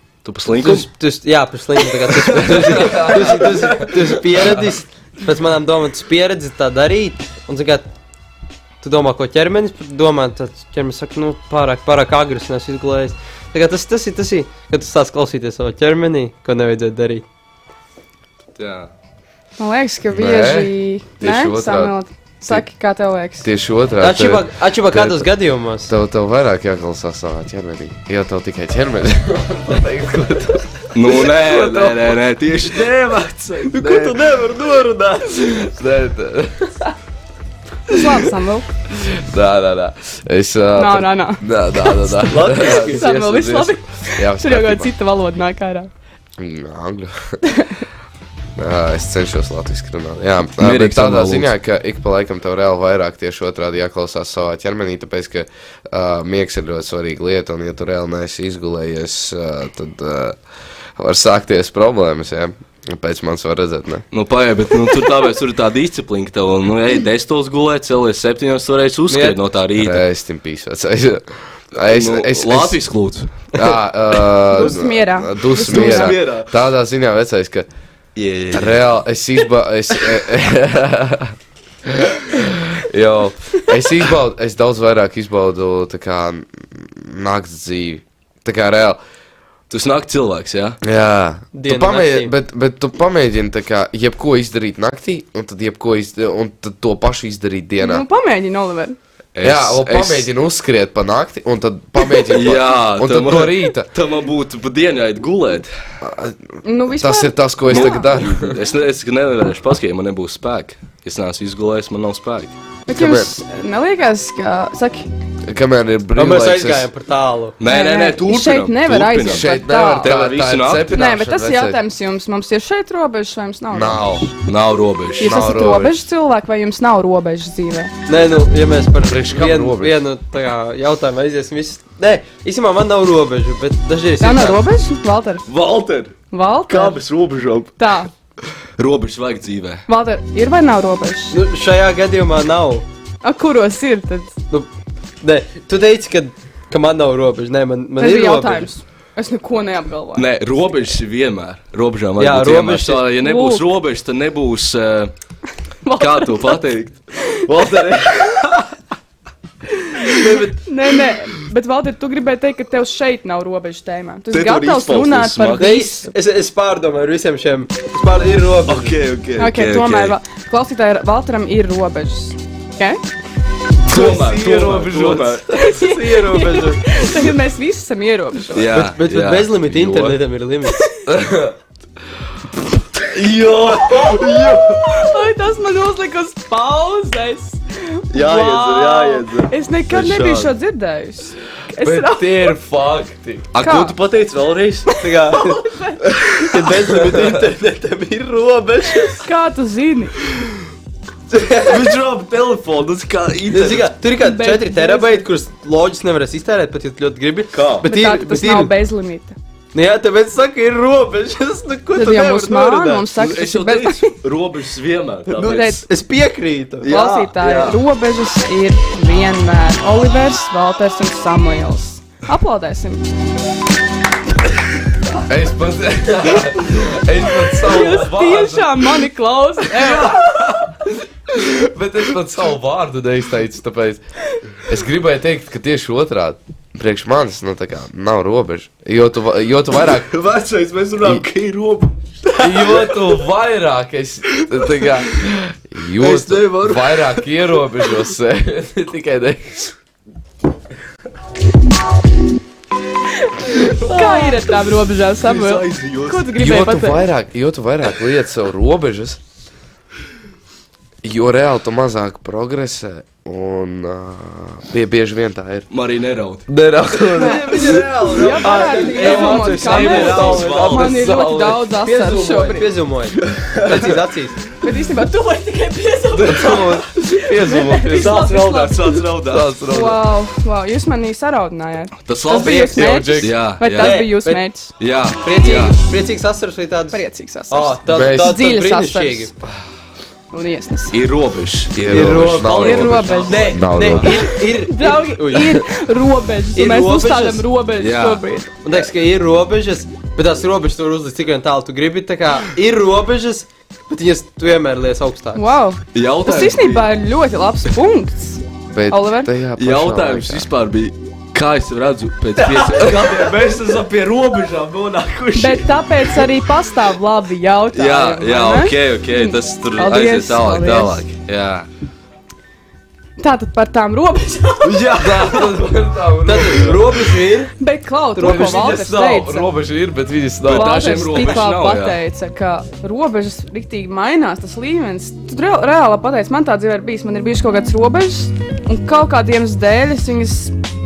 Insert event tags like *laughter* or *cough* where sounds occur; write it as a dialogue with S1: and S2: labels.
S1: Tu pa
S2: tu,
S1: slinkums?
S2: tu, jā, par slimu. tā kā Tu esi- tu esi- tu esi- tu esi- tu esi pieredzis, pēc manām domām, tas pieredzi tā darīt. Un, zin kā, tu domā, ko ķermenis par- domā, tad ķermenis saka, nu, pārāk, pārāk agresīvs, nes izgulējis. Tā kā Tas, tas ir tas, ir, kad tu sāc klausīties savā ķermenī, ko nevajadzētu darīt.
S1: Jā.
S3: Man liekas, ka bieži.
S4: tieši otrādi.
S3: Samuel, Saki, kā tev liekas?
S4: Tieši otrādi. tev-
S2: Atšķirībā
S4: tev-
S2: kādos gadījumos.
S4: Tev, tev vairāk jāklausās savā ķermenī. Jo tev tikai ķermenis.
S1: Nu, nē, nē, nē, nē, tieši tā.
S4: Ko tu
S2: nevari
S4: *laughs*
S2: norunāt?
S4: Tā,
S3: Tas labi, Samuel.
S4: tā, tā. Es.
S3: Nā, nā, nā.
S4: Nā, nā, nā, nā.
S2: Latvijas.
S3: Samuel, viss labi.
S4: Jā,
S3: Tur jau
S4: kārtībā.
S3: kāda cita valoda nāk ārā.
S4: Mm, Angļu. *laughs* Nā, es cenšos latviešu runāt. Jā, nā,
S1: Mierīgi
S4: bet tādā
S1: sanāk, lūdzu.
S4: ziņā, ka ik pa laikam tev reāli vairāk tieši otrādi jāklausās savā ķermenī, tāpēc ka uh, miegs ir ļoti svarīga lieta, un ja tu reāli neesi izgulējies, uh, tad uh, var sākties problēmas. Jā. Pēc manis var redzēt, ne?
S1: Nu, paiet, bet nu, tur tāpēc tur ir tā disciplīna, ka tev, nu, ej, desmitos gulēt, celies septiņos, varēs uzskriet
S2: Iet.
S1: no tā rīta.
S4: Es tam pīsācu. *laughs* Es, Nu, es,
S1: nu,
S4: es, es,
S1: Latvijas lūdzu.
S4: *laughs* Jā,
S3: Dusmierā.
S4: Dusmierā.
S1: Dusmierā.
S4: Tādā ziņā vecais, ka
S1: Yeah.
S4: reāli es *laughs* izbaudu. Jo, es, izbaudu, es daudz vairāk izbaudu tā kā, naktas dzīvi. Tā kā reāli.
S1: Tu snakti cilvēks, jā?
S4: Jā, tu
S2: Dienu
S4: pamēģini,
S2: naktī.
S4: bet, bet tu pamēģini tā kā jebko izdarīt naktī, un tad, jebko izd un tad to pašu izdarīt dienā.
S3: Nu, pamēģini, Oliver.
S1: Es-
S4: jā, un
S1: es-
S4: pamēģini uzskriet pa nakti, un tad
S1: *laughs*
S4: pamēģini. pa-
S1: Jā,
S4: un tad
S1: tam-
S4: no rīta.
S1: Tā man būtu pa dienu jāiet gulēt.
S3: Nu, vispār,
S4: Tas ir tas, ko es
S1: Nu.
S4: tagad daru.
S1: Es, ne, es nevarēšu paskaidrot, man nebūs spēka. Es neesmu izgulējis, man nav spēka.
S3: Bet jums neliekas, ka. Saki,
S4: Kamēr ir
S2: Nu, Mēs
S4: brīvlaiks, es-
S2: aizgājām par tālu.
S1: Nē, nē, nē, turpinam.
S3: Šeit nevar
S1: turpinam.
S3: aiziet.
S4: Šeit
S3: Tā,
S4: nevar
S3: tā.
S4: tā,
S1: Tev
S4: tā
S1: visu
S4: ir
S1: nakti?
S4: cepināšana,
S3: Nē, bet tas ir
S4: vecais.
S3: jautājums jums. Mums ir šeit robežas, vai jums nav?
S4: Nav.
S1: Nav robežu.
S3: Jūs
S4: Nav
S3: esat
S4: robežas.
S3: robežas cilvēki, vai jums nav robežas dzīvē?
S2: Nē, nu, ja mēs par
S4: Priekš kam
S2: vienu,
S4: robežas?
S2: vienu tā kā, jautājumu aiziesim, visi. Nē, īstenībā man nav robežu, bet dažreiz.
S3: Tā nav robežas, Valter.
S1: Valter, kā
S3: Valter.
S1: bez robežām?
S3: Tā,
S1: Robežas vajag dzīvē.
S3: Valter, ir vai nav robežas?
S2: Nu, šajā gadījumā nav.
S3: A, kuros ir? Tad
S2: Nu, nē, tu teici, ka, ka man nav robežu. Nē, man, man
S3: tas
S2: ir
S3: bija
S2: robežas.
S3: jautājums. Es neko neapgalvoju.
S1: Nē, robežas ir vienmēr. Robežām vajag
S2: Jā,
S1: būt vienmēr.
S2: robežas
S1: Tā,
S2: ir-
S1: ja nebūs
S3: Lūk.
S1: robežas, tad nebūs. Uh,
S3: Valter,
S1: kā to pateikt? *laughs* Valter,
S3: Nē, nē, bet Valter, tu gribēji teikt, ka tev šeit nav robežu tēmā. Tu esi
S1: Te tu arī
S3: gatavs
S1: izpausties
S3: runāt par
S1: smagi.
S2: Nē,
S3: visu.
S2: es, es, es pārdomāju ar visiem šiem. Es pārdomāju, ir robežas.
S1: okay, okay,
S3: Ok, tomēr va- klausītāji, Valteram ir robežas. Okay?
S1: tomēr,
S2: Tas ir
S1: tomēr, tomēr. *laughs*
S2: ierobežots. Tas ir ierobežots.
S3: *laughs* Tagad mēs visi esam ierobežoti. *laughs*
S1: Jā,
S2: Bet, bet, bet
S1: jā,
S2: bezlimita
S1: jo-
S2: internetam ir limits.
S1: Jo,
S3: Vai tas man uzlika uz pauzes?
S1: Jāiedzer, jāiedzer.
S3: Es nekad
S1: Bet
S3: nebiju
S1: šādi.
S3: šo dzirdējusi. Es
S1: *laughs* bet
S3: raudu.
S1: tie ir fakti. A,
S3: Kā?
S1: ko tu pateici vēlreiz?
S2: Tā kā, *laughs* ka bezlimita internetam ir robežas.
S3: Kā tu zini?
S1: *laughs* Viņš roba telefonu, tas kā
S2: *laughs* Nu, zini
S1: internets.
S2: kā, Tur ir kaut
S3: Bet
S2: kādi 4
S3: bez-
S2: terabaiti, kurus loģiski nevarēs iztērēt, pat ja tu ļoti gribi.
S1: Kā?
S2: Bet,
S3: Bet
S2: ir,
S3: tā,
S2: bet,
S3: tas
S2: bet
S3: nav
S2: ir.
S3: bezlimita.
S2: Nu Jā, tāpēc saka, ir robežas. *laughs* Nu, ko
S3: Tad
S2: tu
S3: jau
S2: nevari
S3: mums māna
S2: norunāt?
S3: mums saka,
S1: Es
S3: tas
S1: jau
S3: ir bez...
S1: teicu, robežas vienmēr.
S2: Nu,
S1: tāpēc-
S2: es, es piekrītu.
S1: Jā,
S3: Klausītāji,
S1: jā.
S3: robežas ir vienmēr Olivers, Valters un Samuels. Aplaudēsim!
S4: *laughs* Es pats es pat savu
S3: Jūs
S4: vārdu,
S3: tiešām mani klausāt!
S4: bet es pat savu vārdu neizteicu, tāpēc es gribēju teikt, ka tieši otrādi. Priekš manis, nu tā kā nav robeža. Jo tu, va- jo tu vairāk,
S1: *laughs*
S2: *laughs*
S1: Vecais, mēs runājam, ka ir robeža.
S4: jo tu vairāk es, tā kā, jo
S1: Es
S4: tu
S1: nevaru.
S4: vairāk ierobežos sevi. *laughs* Tikai nevis.
S3: Kā ir ar tām robežām, Samuel?
S1: aizjūtu.
S3: Ko tu
S4: Jo
S3: gribēji
S4: tu
S3: pateikt?
S4: vairāk, jo tu vairāk liec sev robežas, Jo reāli tu mazāk progresē, un uh, bie, bieži vien tā ir.
S1: Marija neraud.
S3: Jā, varētu iedomot,
S2: mācos
S3: kā
S2: Emīlī
S3: mēs-
S2: daudz valdes
S3: Man ir ļoti daudz asaru šobrīd.
S2: Piezumojiet, redzēt acīs.
S3: Bet īstenībā tu vari tikai piesaistīt.
S1: Piezīmēties.
S3: Sāc raudāt,
S1: sāc raudāt.
S3: Wow, wow, jūs mani saraudinājāt.
S1: Tas
S3: Tas
S1: vēl
S3: bija jūsu mērķis.
S1: Jā,
S3: Vai
S1: jā,
S3: tas
S2: Nē,
S3: bija jūsu
S2: bet-
S3: mērķis?
S1: jā.
S2: Priecīgs, priecīgs asars vai tāds?
S3: Priecīgs
S2: Oh,
S3: asars.
S2: tā
S4: Bez-
S2: tā ir
S3: Dziļas
S2: brīnišķīgi.
S3: asaras. Un iesnes.
S1: Ir robežs.
S2: robe-
S4: Ierobežs, nav
S2: ir
S4: robežs.
S3: robežas.
S2: Nē,
S4: Nav
S2: nē,
S4: robežas.
S2: ir, ir,
S3: Draugi,
S2: Ui.
S3: ir robežas,
S2: Ir
S3: un mēs
S2: robežas?
S3: uzstādām robežas
S1: Jā.
S3: šobrīd.
S2: Man liekas, ka ir robežas, bet tās robežas tu vari uzlikt cik vien tālu tu gribi. Tā kā ir robežas, bet viņas tu vienmēr liec augstāk.
S3: Wow,
S1: Jautājums.
S3: tas īstenībā ir ļoti labs punkts.
S4: Bet
S3: Oliver?
S4: tajā pašā
S1: Jautājums
S4: laikā-
S1: vispār bija, kā es redzu,
S3: *laughs*
S1: pēc pieciem gadiem mēs esam pie robežām nonākuši.
S3: Bet tāpēc arī pastāv labi jautājumi.
S1: Jā, jā,
S3: vai ne?
S1: ok, ok, tas tur
S3: Paldies,
S1: aiziet tālāk,
S3: paldies.
S1: tālāk. Jā,
S3: Tātad par tām robežām. *laughs*
S1: *laughs* jā
S2: Tad robeža ir.
S3: Bet klaut, ko
S1: robežas
S3: Valters
S1: nav.
S3: teica.
S1: Robeža ir, bet viņas nav.
S3: Valters
S1: Dažiem
S3: tikko
S1: robežas nav. jā.
S3: pateica, ka robežas riktīgi mainās, tas līmenis. Tu re- reāli pateici, man tā dzīve ir bijusi, man ir bijušas kaut kādas robežas, un kaut kādiem dēļ es viņas,